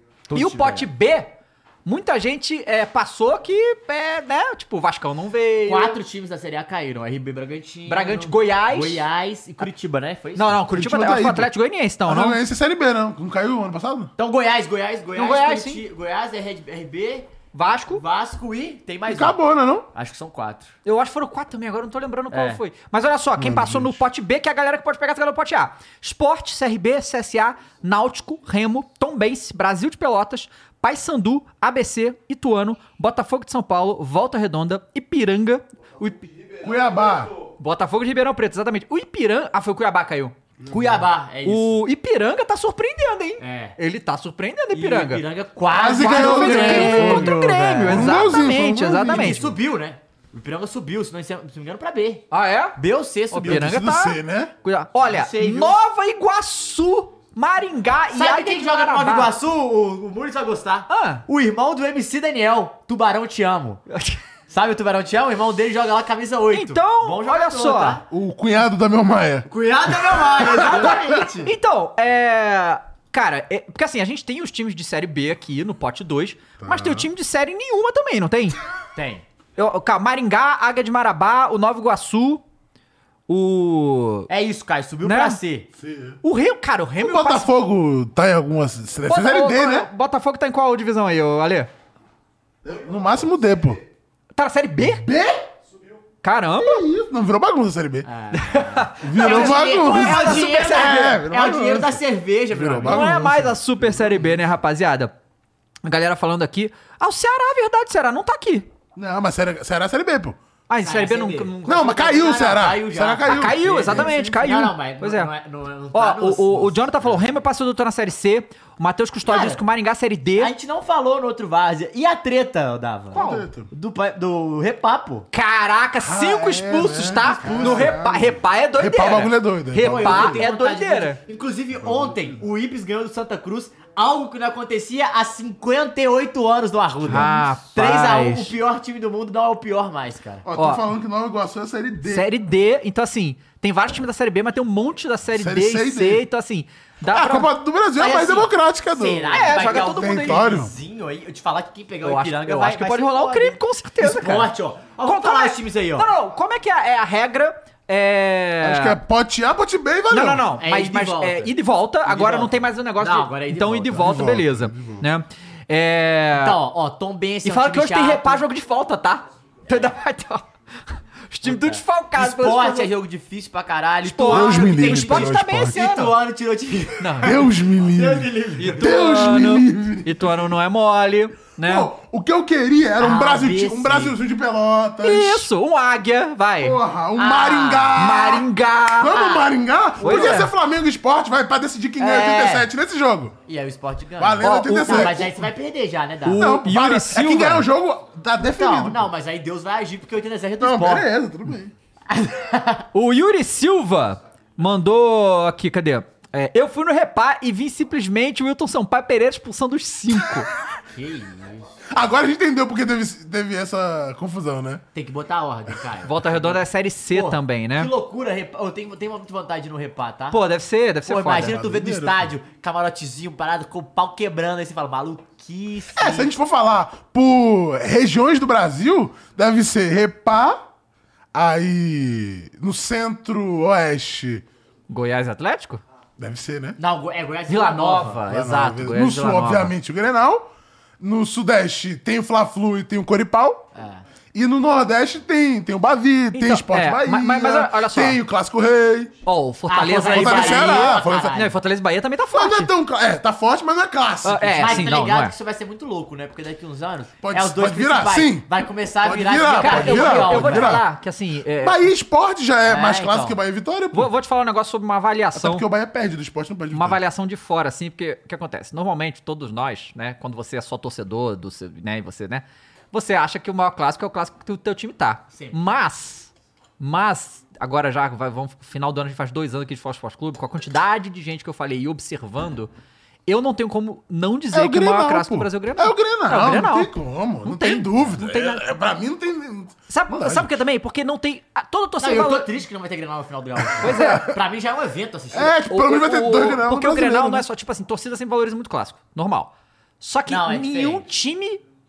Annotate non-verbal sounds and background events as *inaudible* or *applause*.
e o times pote B, muita gente é, passou que, é, né, tipo, o Vascão não veio. Quatro times da Série A caíram. RB Bragantino. Bragantino, Goiás. Goiás e Curitiba, né? Foi isso? Não, não, Curitiba, Curitiba tá acho que o aí, Atlético Goianiense, então, Ah, não? não, esse é Série B, não. Não caiu ano passado? Então Goiás, Goiás, Goiás. Não, Goiás, Curiti- Goiás, RB, RB, Vasco, Vasco e tem mais um. Acabou, né, não? Acho que são quatro. eu acho que foram quatro também, agora eu não tô lembrando qual É. foi. Mas olha só, quem passou no pote B, que é a galera que pode pegar essa galera no pote A. Sport, CRB, CSA, Náutico, Remo, Tombense, Brasil de Pelotas, Paysandu, ABC, Ituano, Botafogo de São Paulo, Volta Redonda, Ipiranga, o Ipi- Cuiabá. Botafogo de Ribeirão Preto, exatamente. O Ipiranga... Ah, foi o Cuiabá que caiu. Cuiabá, é isso. O Ipiranga tá surpreendendo, hein? É. Ele tá surpreendendo, E Ipiranga. Ipiranga é quase, Quase ganhou ganhou o o Fez Grêmio, incrível contra o Grêmio, velho. exatamente, Foi um golzinho, foi um golzinho. E exatamente. subiu, né? O Ipiranga subiu, se não, se não me engano, pra B. Ah, é? B ou C subiu. Ipiranga Preciso tá- ser, né? Cuidado. Olha, Não sei, viu? Nova Iguaçu, Maringá e Sabe Águia quem de joga no Nova Marabá. Iguaçu? O, o Muris vai gostar. Ah. O irmão do MC Daniel, Tubarão Te Amo. Sabe o Tubarão Te Amo? O irmão dele joga lá camisa 8. Então, olha só. O cunhado da Mel Maia. tá? Cuidado, *laughs* meu mano, *laughs* exatamente. Então, é... Cara, é- porque assim, a gente tem os times de Série B aqui no pote 2, Tá. mas tem o time de Série nenhuma também, não tem? Tem. Eu, cara, Maringá, Águia de Marabá, o Nova Iguaçu, o... É isso, Caio, subiu Né? pra C. é. O Remo, cara, o Remo... O e Passo- Botafogo tá em alguma. Série Bota- D, o- né? Botafogo tá em qual divisão aí, ô Ale? No máximo D, pô. Tá na Série B? B? Caramba! Ih, Não virou bagunça a Série B. É o *laughs* Virou dinheiro- bagunça. é o dinheiro da- É, virou é o dinheiro bagunça. da cerveja, meu Virou amigo. Não é Bagunça. mais a Super Série B, né, rapaziada? A galera falando aqui. Ah, o Ceará, a verdade, o Ceará não tá aqui. Não, mas Ceará Ceará é Série B, pô. Ah, a Série B não. Série B. não- Não, mas caiu o Não, Ceará. caiu O já. Ceará caiu. Caiu, exatamente, caiu. Não, não, mas pois não- é. não é- não- não Ó, tá o, nos- o, o nos- Jonathan falou: Remo e Passador tá na Série C. O Matheus Custódio Cara, disse que o Maringá é Série D. A gente não falou no outro Várzea. E a treta, Dava? Qual treta? Do, pa- do Repapo. Caraca, cinco é, expulsos, né? tá? Caralho. No repá. Repá é doideira. Repá, o bagulho é doido, é. Pô, Repá eu tenho é vontade doideira. muito. Inclusive, ontem, o Ibis ganhou do Santa Cruz, algo que não acontecia há 58 anos no Arruda. Rapaz. 3x1, o pior time do mundo não é o pior mais, cara. Ó, Ó. tô falando que Nova Iguaçu é Série D. Série D, então assim, tem vários times da Série B, mas tem um monte da Série, Série D C e e C, D. então assim, dá Ah, A pra. Copa do Brasil é Mas, mais assim, democrática, do. Será É, que vai joga ter todo algum mundo aí. crimezinho aí? Eu te falar que quem pegar Eu o acho, Ipiranga eu vai acho que vai pode ser rolar o foda. crime, com certeza, cara. Esporte, ó. ó Como- vamos falar como é- os times aí, ó. Não, não, como é que é, é a regra? É... Acho que é pote A, pote B e valeu. Não, não, não. É mas ida e mas volta. é, ida e volta, agora volta. não tem mais o negócio Não, de- agora é ida e Então volta. ida e volta, Ida e volta, beleza. Né? É... Então, ó, Tom *laughs* Benz. e fala que hoje tem repar jogo de falta, tá? Então ainda vai ter... ó, Os times tudo desfalcados. Esporte é jogo difícil pra caralho. Esporte. Ituano Deus me tem livre, Esporte Ituano também esse Esporte. ano. Ituano tirou de... Não. Deus me Deus me livre. livre. Deus me livre. Ituano não é mole, né? Pô, o que eu queria era um, Ah, Brasil, desse. um Brasilzinho de pelotas. Isso, um águia, vai. Porra, um Maringá. Maringá. Vamos Maringá? Pois Podia é. ser Flamengo e Esporte, vai, pra decidir quem ganha É. 87 nesse jogo. E aí o esporte ganha. Valendo Ó, o- 87. Não, mas aí você vai perder já, né, Dá? O- Não, Yuri para. É Silva. quem ganhar o jogo tá definido. Não, não, mas aí Deus vai agir porque 87 é do Não, esporte. beleza, tudo bem. O Yuri Silva mandou aqui, cadê? É, eu fui no repá e vi simplesmente o Wilton Sampaio Pereira expulsando os cinco. Que isso. Agora a gente entendeu porque teve, teve essa confusão, né? Tem que botar a ordem, cara. *laughs* Volta Redonda é Série C Pô, também, Que né? loucura, repa... eu tenho, tenho muita vontade de não repar, tá? Pô, deve ser, deve ser Pô, foda. imagina tu ver do Maneiro, estádio, camarotezinho parado, com o pau quebrando, aí você fala, maluquice. É, se a gente for falar por regiões do Brasil, deve ser Repá, aí no centro-oeste, Goiás Atlético? deve ser, né? Não, Go- é Goiás e Vila Nova, Lá na- exato. Goiás no e sul, Vila Nova. obviamente, o Grenal. No sudeste tem o Fla-Flu e tem o Coripau. É. E no nordeste tem, tem o Bavi, tem Então, Esporte é, Bahia, mas- mas- mas olha só. tem o Clássico Rei. Ó, o Fortaleza Ah, e Fortaleza Bahia. e Ceará, pra Fortaleza- caralho. Não, e Fortaleza e Bahia também tá Mas forte. não é tão... cla- É, tá forte, mas não é clássico. Ah, é. Mas sim, tá não, ligado não é. que isso vai ser muito louco, né? Porque daqui uns anos Pode- é os dois pode virar, principais. sim. Vai começar Pode a virar. virar, Cara, pode eu, virar, eu- eu vou pode te virar. falar que assim. é, Bahia e Esporte já é, É, mais clássico então. que Bahia e Vitória, pô. vou, vou te falar um negócio sobre uma Até avaliação. porque o Bahia perde do Esporte, não perde do Uma Vitória. avaliação de fora, assim, porque o que acontece? Normalmente, todos nós, né, quando você é só torcedor, do, seu- né, e você, né, você acha que o maior clássico é o clássico que o teu time tá. Sim. Mas, mas, agora já, vai, vamos, final do ano, a gente faz dois anos aqui de Fósforo Esporte Clube, com a quantidade de gente que eu falei e observando, eu não tenho como não dizer que o maior clássico pô. do Brasil é o Grenal. É o Grenal, É o Grenal. não tem como, não, tem, tem, dúvida. não tem É- nada. é, pra mim não tem... Sabe, Não dá, sabe o que também? Porque não tem... a- Toda Não, torcida... eu tô valor- triste que não vai ter Grenal no final do Galo. Pois é. pra mim já é um evento assistir. É, tipo, pelo menos vai ter O- dois Grenal Porque o brasileiro, Grenal né? não é só, tipo assim, torcida sempre valoriza muito clássico. Normal. Só que Não, é nenhum diferente. time